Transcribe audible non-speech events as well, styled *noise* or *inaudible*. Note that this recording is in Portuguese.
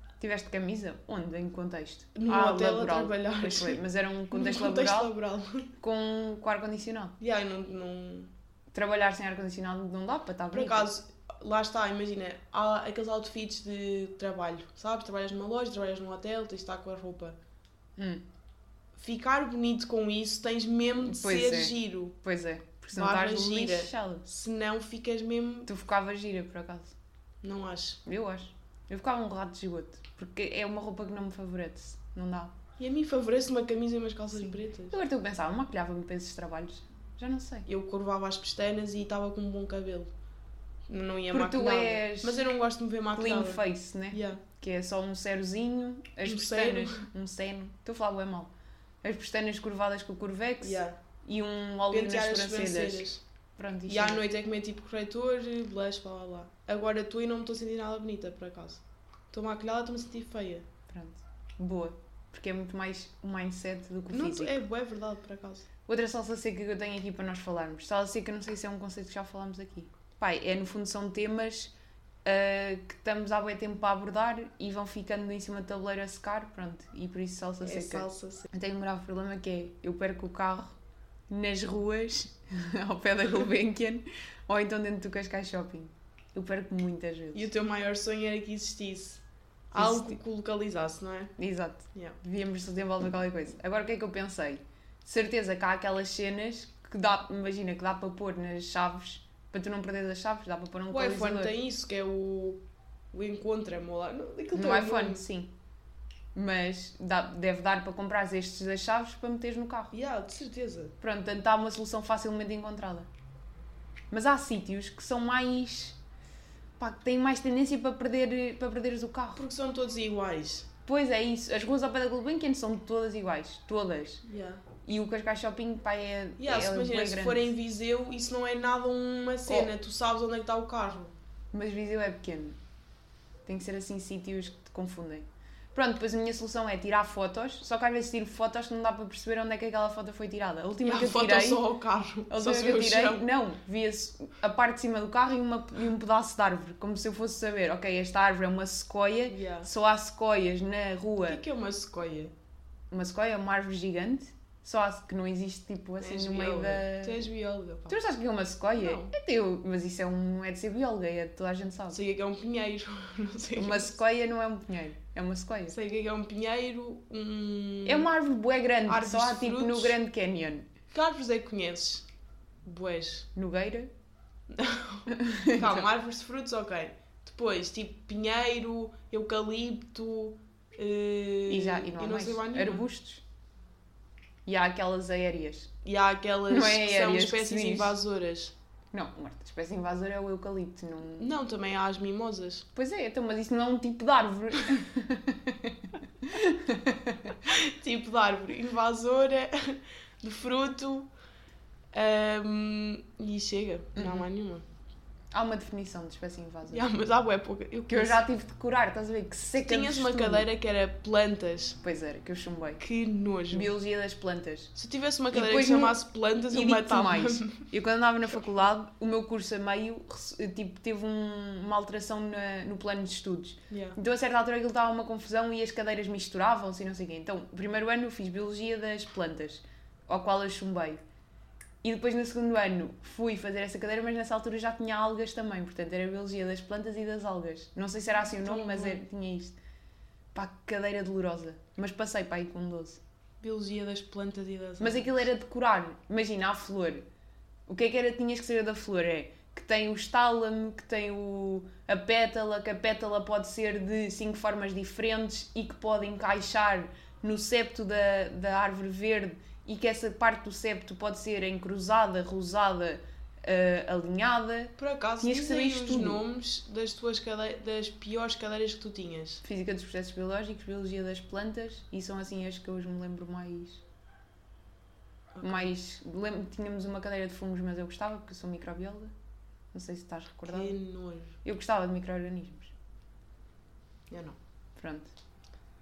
Tiveste camisa? Onde? Em que contexto? Ah, No hotel a trabalhar. Pois foi, mas era um *laughs* contexto, No contexto laboral laboral. *laughs* com, com ar-condicionado. Yeah, eu não, não... trabalhar sem ar-condicionado não dá para estar Por bonito. acaso, lá está, imagina, há aqueles outfits de trabalho, sabes? Trabalhas numa loja, trabalhas num hotel, tens de estar com a roupa. Hum, Ficar bonito com isso tens mesmo de Pois ser é. giro. pois é, porque senão Barba estás gira. lixada. Senão ficas mesmo. Tu ficava gira, por acaso. Não acho. Eu acho. Eu ficava um rato de esgoto, porque é uma roupa que não me favorece. Não dá. E a mim favorece uma camisa e umas calças pretas. Eu agora estou a pensar, eu maquilhava-me para esses trabalhos. Já não sei. Eu curvava as pestanas e estava com um bom cabelo. Não ia Porque tu maquinada. és Mas eu não gosto de me ver Clean maquinada. face, né? Yeah. Que é só um cerozinho, as Um pestanas, um seno. Estou a falar bem mal. As pestanas curvadas com o Curvex Yeah. e um óleo Pentear nas as sobrancelhas. sobrancelhas. Pronto, E à noite é comer tipo corretor, blush, blá blá blá. Agora estou e não me estou a sentir nada bonita, por acaso. Estou maquilhada, estou-me a sentir feia. Pronto. Boa. Porque é muito mais o mindset do que o Não, físico. é, é verdade, por acaso. Outra salsa seca que eu tenho aqui para nós falarmos. Salsa seca, não sei se é um conceito que já falámos aqui. Pai, é no fundo são temas ah, que estamos há bem tempo para abordar e vão ficando em cima do tabuleiro a secar, pronto. E por isso salsa É seca. salsa seca. Eu tenho um grave problema que é, eu perco o carro nas ruas, *laughs* ao pé da Gulbenkian, ou então dentro do Cascais Shopping. Eu perco muitas vezes. E o teu maior sonho era que existisse algo Existir. que o localizasse, não é? Exato. Yeah. Devíamos desenvolver qualquer coisa. Agora o que é que eu pensei? De certeza que há aquelas cenas que dá, imagina, que dá para pôr nas chaves, para tu não perderes as chaves, dá para pôr num O iPhone localizador. tem isso, que é o, o encontra-me lá. Não, aquilo tem um No iPhone, nome. sim. Mas dá- deve dar para comprar estes das chaves para meteres no carro. Yeah, de certeza. Pronto, portanto há uma solução facilmente encontrada. Mas há sítios que são mais. pá, que têm mais tendência para, perder, para perderes o carro. Porque são todos iguais. Pois é, isso. As ruas ao pé da Gulbenkian são todas iguais. Todas. Yeah. E o Cascais Shopping, pá, é. Yeah, é se imagina, bué se grande. Oh. for em Viseu, isso não é nada uma cena. Tu sabes onde é que está o carro. Mas Viseu é pequeno. Tem que ser assim sítios que te confundem. Pronto, depois a minha solução é tirar fotos, só que às vezes tiro fotos que não dá para perceber onde é que aquela foto foi tirada. A última Yeah, que eu foto tirei. Ah, só ao carro. A Só última se que vê eu o tirei, chão. não, via-se a parte de cima do carro e, uma, e um pedaço de árvore, como se eu fosse saber, ok, esta árvore é uma sequoia, Yeah. só há sequoias na O que é rua. que é uma sequoia? Uma sequoia é uma árvore gigante, só há que não existe tipo assim És no meio bióloga. da. É Tu és bióloga, pá. Tu não sabes o que é uma sequoia? Não. É teu, mas isso é um, não é de ser bióloga, é de toda a gente Não sabe. sei o que é que é um pinheiro. *laughs* Não sei. o que é Uma sequoia não é um pinheiro, é uma sequoia. Sei o que é que é um pinheiro, um... É uma árvore bué grande, Árvores só há de tipo no frutos. Grande Canyon. Que árvores é que conheces? Boas. *laughs* Nogueira? Calma, árvores de frutos, ok. Depois, tipo, pinheiro, eucalipto... eh, E já, e não há eu mais. sei lá nenhuma. Arbustos. E há aquelas aéreas. E há aquelas Não é que são aéreas que se espécies diz. invasoras. Não, Marta, a espécie invasora é o eucalipto. Não... Não, também há as mimosas. *laughs* Pois é, então, mas isso não é um tipo de árvore. tipo de árvore invasora, *laughs* de fruto... ahm, e chega, não Uhum. há nenhuma. Há uma definição de espécie invasora. Yeah, mas há bué pouca. Eu Que eu já tive de curar, estás a ver? Que seca de Tinhas uma estudo. cadeira que era plantas. Pois era, que eu chumbei. Que nojo. Biologia das plantas. Se eu tivesse uma E cadeira que depois no- chamasse plantas, E eu digo-te matava. um mais. Eu quando andava na faculdade, o meu curso a meio, rece- tipo, teve um- uma alteração na- no plano de estudos. *laughs* Yeah. Então, a certa altura, aquilo estava uma confusão e as cadeiras misturavam-se e não sei o quê. Então, o primeiro ano eu fiz Biologia das Plantas, ao qual eu chumbei. E depois, no segundo ano, fui fazer essa cadeira, mas nessa altura já tinha algas também. Portanto, era Biologia das Plantas e das Algas. Não sei se era assim o nome, Tão mas bom. era- tinha isto. Pá, que cadeira dolorosa. Mas passei para aí com 12. Biologia das plantas e das Mas aquilo era decorar. Imagina, a flor. O que é que era tinhas que saber da flor? É que tem o estálamo, que tem o, a pétala, que a pétala pode ser de cinco formas diferentes e que pode encaixar no septo da, da árvore verde e que essa parte do septo pode ser encruzada, rosada, eh, alinhada. Por acaso, Tinhas que diz saber aí isto os tudo. nomes das tuas cadeiras, das piores cadeiras que tu tinhas. Física dos processos biológicos, biologia das plantas e são assim as que eu me lembro mais. Ok. Mais. lembro- tínhamos uma cadeira de fungos, mas eu gostava porque eu sou microbióloga. Não sei se estás recordada. Que nojo. Eu gostava de micro-organismos. Eu não. Pronto.